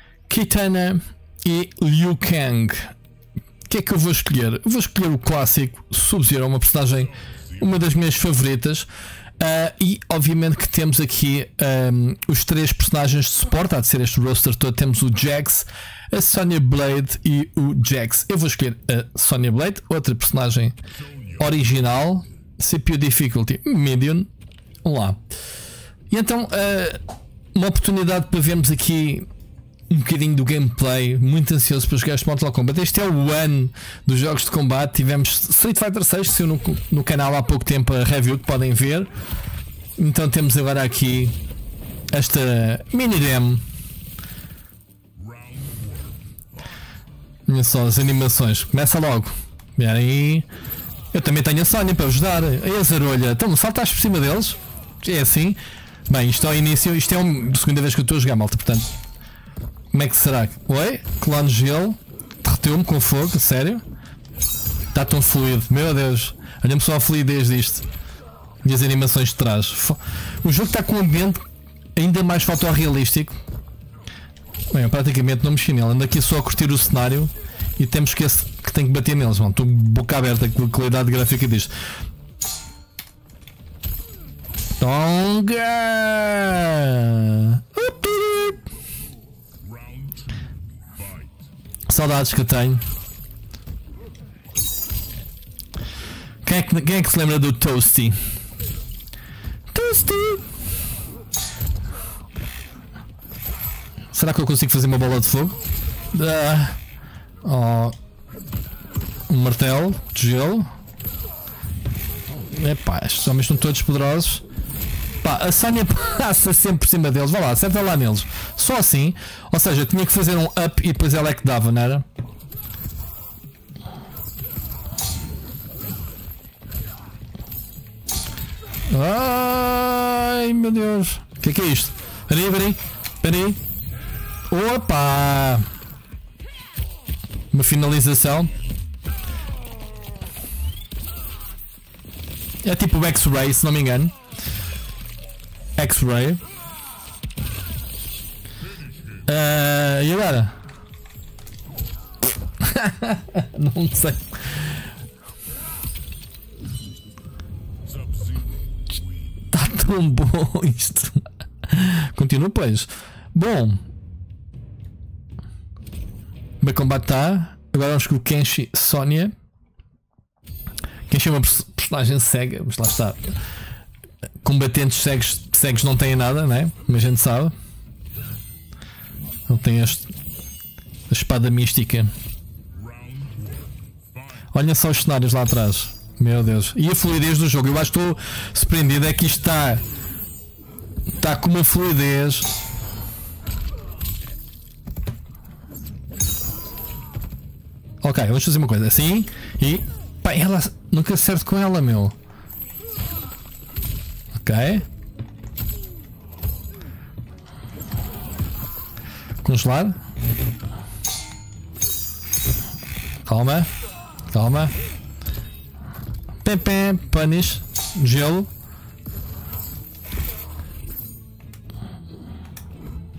Kitana e Liu Kang que é que eu vou escolher? Eu vou escolher o clássico Sub-Zero, uma personagem, uma das minhas favoritas. Uh, e obviamente que temos aqui um, os três personagens de suporte, há de ser este roster todo. Temos o Jax, a Sonya Blade e o Jax. Eu vou escolher a Sonya Blade, outra personagem original, CPU Difficulty Medium. Vamos lá. E então, uh, uma oportunidade para vermos aqui um bocadinho do gameplay, muito ansioso para jogar este Mortal Kombat. Este é o ano dos jogos de combate. Tivemos Street Fighter 6, que saiu no, no canal há pouco tempo a review que podem ver. Então temos agora aqui esta mini demo. Olha só as animações, começa logo. E aí, eu também tenho a Sónia para ajudar. Aí a Zarolha, então saltaste por cima deles? É assim. Bem, isto é o início, isto é a segunda vez que eu estou a jogar, malta, portanto como é que será? Oi? Clone gelo. Derreteu-me com fogo, sério? Está tão fluido, meu Deus. Olha-me só a fluidez disto. E as animações de trás. O jogo está com um ambiente ainda mais fotorrealístico. Bem, praticamente não mexi nele. Ando aqui só a curtir o cenário e temos que, esse, que tem que bater neles. Mano. Estou boca aberta com a qualidade gráfica disto. Tonga! Saudades que tenho. Quem é que, quem é que se lembra do Toasty? Toasty! Será que eu consigo fazer uma bola de fogo? Ah, oh, um martelo de gelo. Epá, estes homens estão todos poderosos. Pá, a Sânia passa sempre por cima deles. Vai lá, acerta lá neles. Só assim. Ou seja, tinha que fazer um up e depois ela é que dava, não era? Ai meu Deus. O que, que é isto? Peraí, peraí. Peraí. Opa! Uma finalização. É tipo o X-Ray, se não me engano. X-Ray. Uh, e agora? Não sei. Está tão bom isto. Continua, pois. Bom. Bem combate está. Agora vamos com o Kenshi Sonia. Kenshi é uma personagem cega, mas lá está combatentes cegos, cegos não têm nada, né? Como a gente sabe. Não tem este, a espada mística. Olha só os cenários lá atrás. Meu Deus. E a fluidez do jogo. Eu acho que estou surpreendido. É que isto está. Está com uma fluidez. Ok, vamos fazer uma coisa assim. E. Pá, ela. Nunca acerto com ela, meu. Ok. Congelar. Calma. Calma. Pem, pem, punish. Gelo.